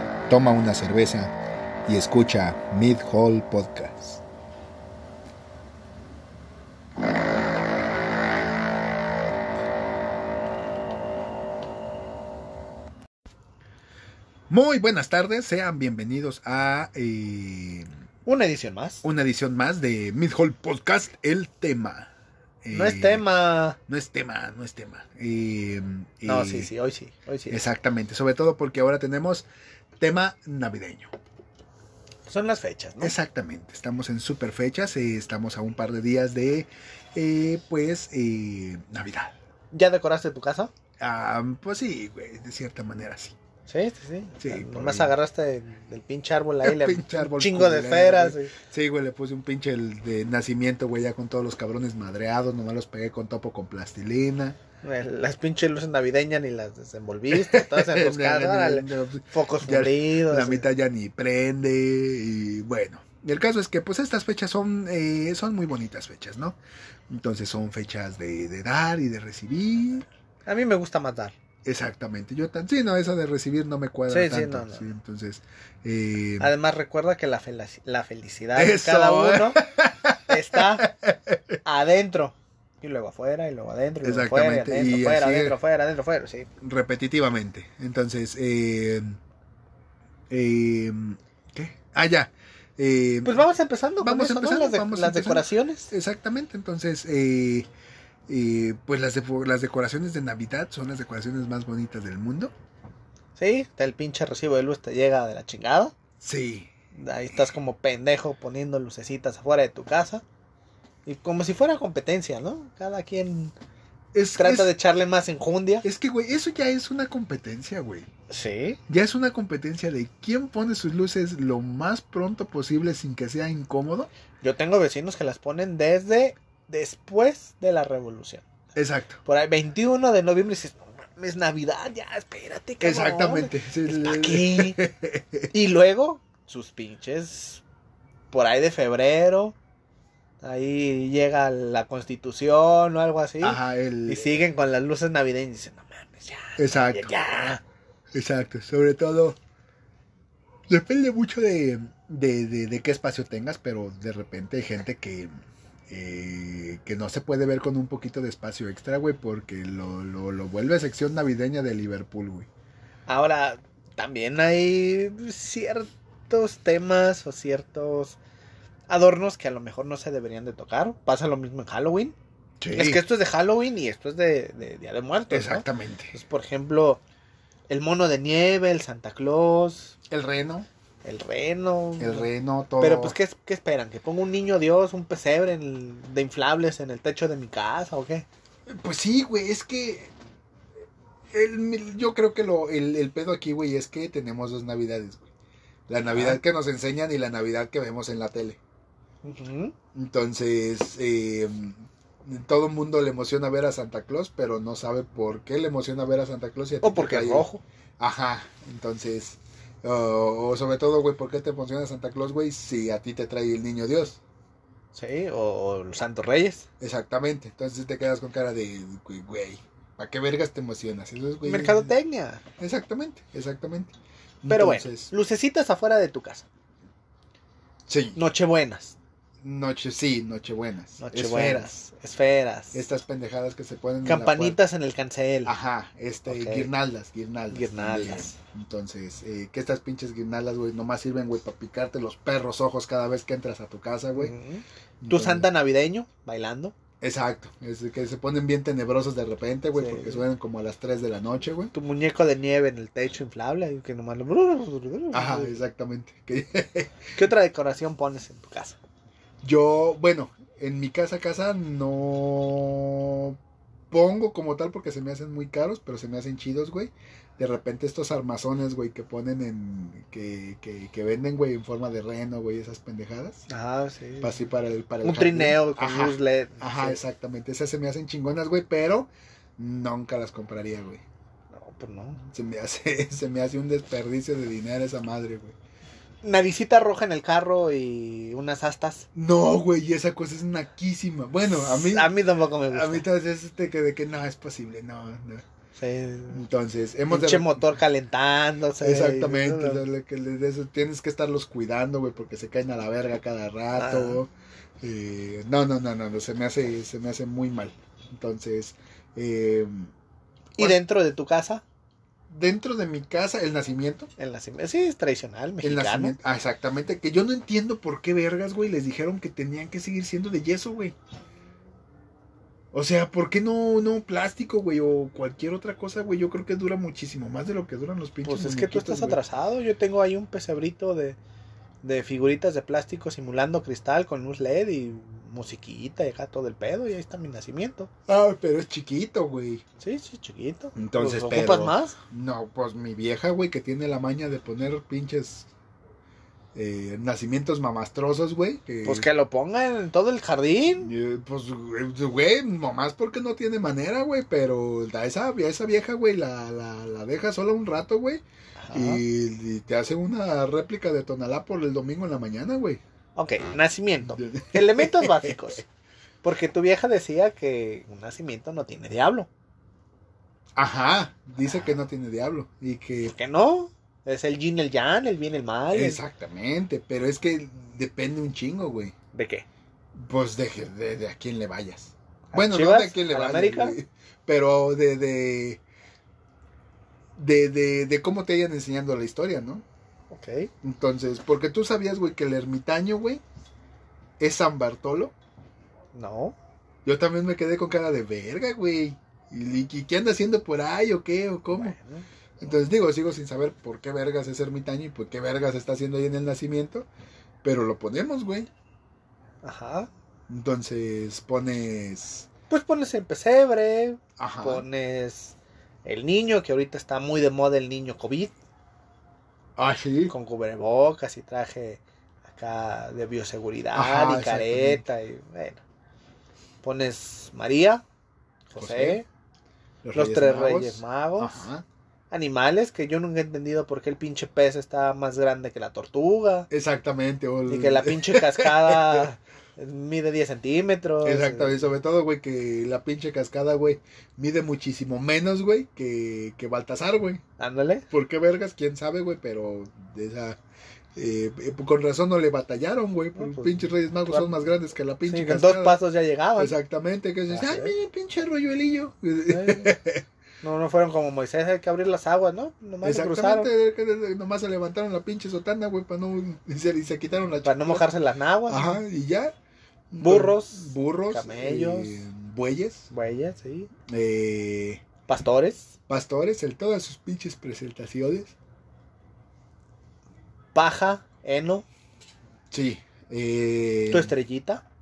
toma una cerveza y escucha Mid Hall Podcast. Muy buenas tardes, sean bienvenidos a eh, Una edición más. una edición más de Mid Hall Podcast, el tema. Eh, No es tema. No es tema, no es tema. Eh, No, eh, sí, sí, hoy sí, hoy sí. Exactamente, sobre todo porque ahora tenemos tema navideño. Son las fechas, ¿no? Exactamente, estamos en super fechas, eh, estamos a un par de días de, eh, pues, eh, Navidad. ¿Ya decoraste tu casa? Ah, pues sí, güey, de cierta manera sí. Sí, sí, sí. Sí, O sea, por nomás ahí. agarraste el, el pinche árbol ahí, El le- pinche árbol un chingo de culero, feras. güey. y- Sí, güey, le puse un pinche el de nacimiento, güey, ya con todos los cabrones madreados, nomás los pegué con topo con plastilina. eh, Las pinches luces navideñas ni las desenvolviste, todas enroscadas, órale, focos Ya, fundidos. La y- mitad ya ni prende y bueno. El caso es que pues estas fechas son, eh, son muy bonitas fechas, ¿no? Entonces son fechas de, de dar y de recibir. A mí me gusta matar. Exactamente, yo tan... Sí, no, eso de recibir no me cuadra Sí, sí, tanto. no, no. sí, entonces... eh, Además, recuerda que la, felaci- la felicidad de Eso, cada eh. uno está adentro. Y luego afuera, y luego adentro, y luego afuera, y Exactamente, adentro, y afuera, así es. adentro, afuera, adentro, afuera, sí. repetitivamente. Entonces, eh, eh, ¿qué? Ah, ya. Eh, Pues vamos empezando con Vamos eso, ¿no? empezando, Las, de- vamos las empezando. decoraciones. Exactamente, entonces, eh, eh, pues las, depo- las decoraciones de Navidad son las decoraciones más bonitas del mundo. Sí, el pinche recibo de luz te llega de la chingada. Sí. Ahí estás como pendejo poniendo lucecitas afuera de tu casa. Y como si fuera competencia, ¿no? Cada quien Es, trata es- de echarle más enjundia. es que, güey, eso ya es una competencia, güey. Sí. Ya es una competencia de quién pone sus luces lo más pronto posible sin que sea incómodo. Yo tengo vecinos que las ponen desde después de la revolución. Exacto. Por ahí, 21 de noviembre, dices, "No mames, es Navidad, ya, espérate, cabrón". Exactamente. Es pa' aquí. y luego, sus pinches. Por ahí de febrero. Ahí llega la constitución o algo así. Ajá, el... Y siguen con las luces navideñas. Dicen, no mames, ya. Exacto. Ya. Exacto, sobre todo. Depende mucho de, de, de- de qué espacio tengas, pero de repente hay gente que, eh, que no se puede ver con un poquito de espacio extra, güey, porque lo, lo, lo vuelve sección navideña de Liverpool, güey. Ahora, también hay ciertos temas o ciertos adornos que a lo mejor no se deberían de tocar. Pasa lo mismo en Halloween. Es que esto es de Halloween y esto es de, de Día de Muertos. ¿no? Exactamente. Entonces, Pues, por ejemplo, el mono de nieve, el Santa Claus, El reno, el reno. el reno, todo. Pero pues, ¿qué, es- qué esperan? ¿Que ponga un niño Dios, un pesebre en el- de inflables en el techo de mi casa o qué? Pues sí, güey, es que. el- yo creo que lo, el, el pedo aquí, güey, es que tenemos dos navidades, güey. La Navidad que nos enseñan y la Navidad que vemos en la tele. Ujú. Entonces, eh, todo el mundo le emociona ver a Santa Claus, pero no sabe por qué le emociona ver a Santa Claus. Y a ti O te porque cae- es rojo. Ajá, entonces, o- o sobre todo, güey, ¿por qué te emociona Santa Claus, güey, si a ti te trae el niño Dios? Sí, o, o los Santos Reyes. Exactamente, entonces te quedas con cara de, güey, güey, ¿para qué vergas te emocionas? Eso es, güey, Mercadotecnia. Exactamente, exactamente. Pero Entonces, bueno, lucecitas afuera de tu casa. Sí, Nochebuenas. noche, sí, nochebuenas. esferas, Nochebuenas. Esferas. Estas pendejadas que se ponen en la puerta. Campanitas en el cancel. Ajá, este, Ok. guirnaldas, guirnaldas. Guirnaldas. también. Entonces, eh, que estas pinches guirnaldas, güey, nomás sirven, güey, para picarte los perros ojos cada vez que entras a tu casa, güey. Ujú. Tu Entonces, santa navideño bailando. Exacto, es que se ponen bien tenebrosos de repente, güey, Sí. porque suenan como a las 3 de la noche, güey. Tu muñeco de nieve en el techo inflable. y Que nomás lo... Ajá, exactamente. Que- ¿Qué otra decoración pones en tu casa? Yo, bueno, en mi casa, casa, no pongo como tal porque se me hacen muy caros, pero se me hacen chidos, güey. De repente estos armazones, güey, que ponen en, que, que, que venden, güey, en forma de reno, güey, esas pendejadas. Ah, sí. Pa- Así para el, para el Un jardín. trineo con Ajá, luz LED. ajá, Sí. exactamente. Esas se me hacen chingonas, güey, pero nunca las compraría, güey. No, pues no. Se me hace, se me hace un desperdicio de dinero esa madre, güey. naricita roja en el carro y unas astas. No, güey, esa cosa es naquísima. Bueno, a mí. A mí tampoco me gusta. A mí tal vez este que de que no es posible, no, no. Sí. Entonces, hemos Pinche motor calentándose. Exactamente, Y- lo- lo que les- de eso tienes que estarlos cuidando, güey, porque se caen a la verga cada rato. Ah. Eh, no, no, no, no, no, se me hace, se me hace muy mal. Entonces, eh, Y dentro de tu casa, dentro de mi casa, el nacimiento, en la cima- Sí, es tradicional, el mexicano. nacimiento, ah, exactamente, que yo no entiendo por qué vergas, güey, les dijeron que tenían que seguir siendo de yeso, güey. O sea, ¿por qué no, no plástico, güey, o cualquier otra cosa, güey? Yo creo que dura muchísimo más de lo que duran los pinches. Pues es que tú muñequitos, estás güey. atrasado. Yo tengo ahí un pesebrito de, de figuritas de plástico simulando cristal con luz LED y musiquita y acá todo el pedo. Y ahí está mi nacimiento. Ah, pero es chiquito, güey. Sí, sí, chiquito. Entonces, Pues, ¿Ocupas pero- más? No, pues mi vieja, güey, que tiene la maña de poner pinches eh, nacimientos mamastrosos, güey. que- Pues que lo pongan en todo el jardín. Eh, Pues, güey, nomás porque no tiene manera, güey, pero a esa, a esa vieja, güey, la, la, la deja sola un rato, güey, Ajá. y, y te hace una réplica de Tonalá por el domingo en la mañana, güey. Ok, nacimiento. Elementos básicos. Porque tu vieja decía que un nacimiento no tiene diablo. Ajá, dice que no tiene diablo y que... ¿Por qué no? Es el yin, el yang, el bien, el mal. el- Exactamente, pero es que depende un chingo, güey. ¿De qué? Pues de, de, de a quién le vayas. ¿A Bueno, no Chivas? de a quién le ¿A la vayas. América? güey, Pero de de, de, de. de cómo te hayan enseñando la historia, ¿no? Ok. Entonces, porque tú sabías, güey, que el ermitaño, güey, es San Bartolo. No. Yo también me quedé con cara de verga, güey. ¿Y, y qué anda haciendo por ahí o qué o cómo? Bueno. Entonces digo, sigo sin saber por qué vergas es ermitaño y por qué vergas está haciendo ahí en el nacimiento. Pero lo ponemos, güey. Ajá. Entonces pones... Pues pones el pesebre, Ajá. pones el niño, que ahorita está muy de moda el niño COVID, Ah, sí. con cubrebocas y traje acá de bioseguridad Ajá, y careta y bueno. Pones María, José, José, los, tres Magos. Reyes Magos, Ajá. animales que yo nunca he entendido por qué el pinche pez está más grande que la tortuga Exactamente. o el- y que la pinche cascada mide 10 centímetros. Exactamente, sobre todo, güey, que la pinche cascada, güey, mide muchísimo menos, güey, que, que Baltasar, güey. Ándale. ¿Por qué vergas? ¿Quién sabe, güey? Pero de esa... eh, eh, con razón no le batallaron, güey. No, los pues, pinches Reyes Magos son más grandes que la pinche Sí, con cascada. dos pasos Ah, ya llegaban. Exactamente, que dices, Así ay, es. mira, pinche rolluelillo. Sí. No, no fueron como Moisés, hay que abrir las aguas, ¿no? Nomás se cruzaron. Exactamente, que- que- nomás se levantaron la pinche sotana, güey, para no... Y se, y se quitaron la Para no chaqueta. mojarse las naguas. Ajá, y ya. Burros, Burros. camellos. eh, bueyes. Bueyes, sí. Eh... Pastores. pastores en todas sus pinches presentaciones. Paja, heno, Sí. eh, tu estrellita,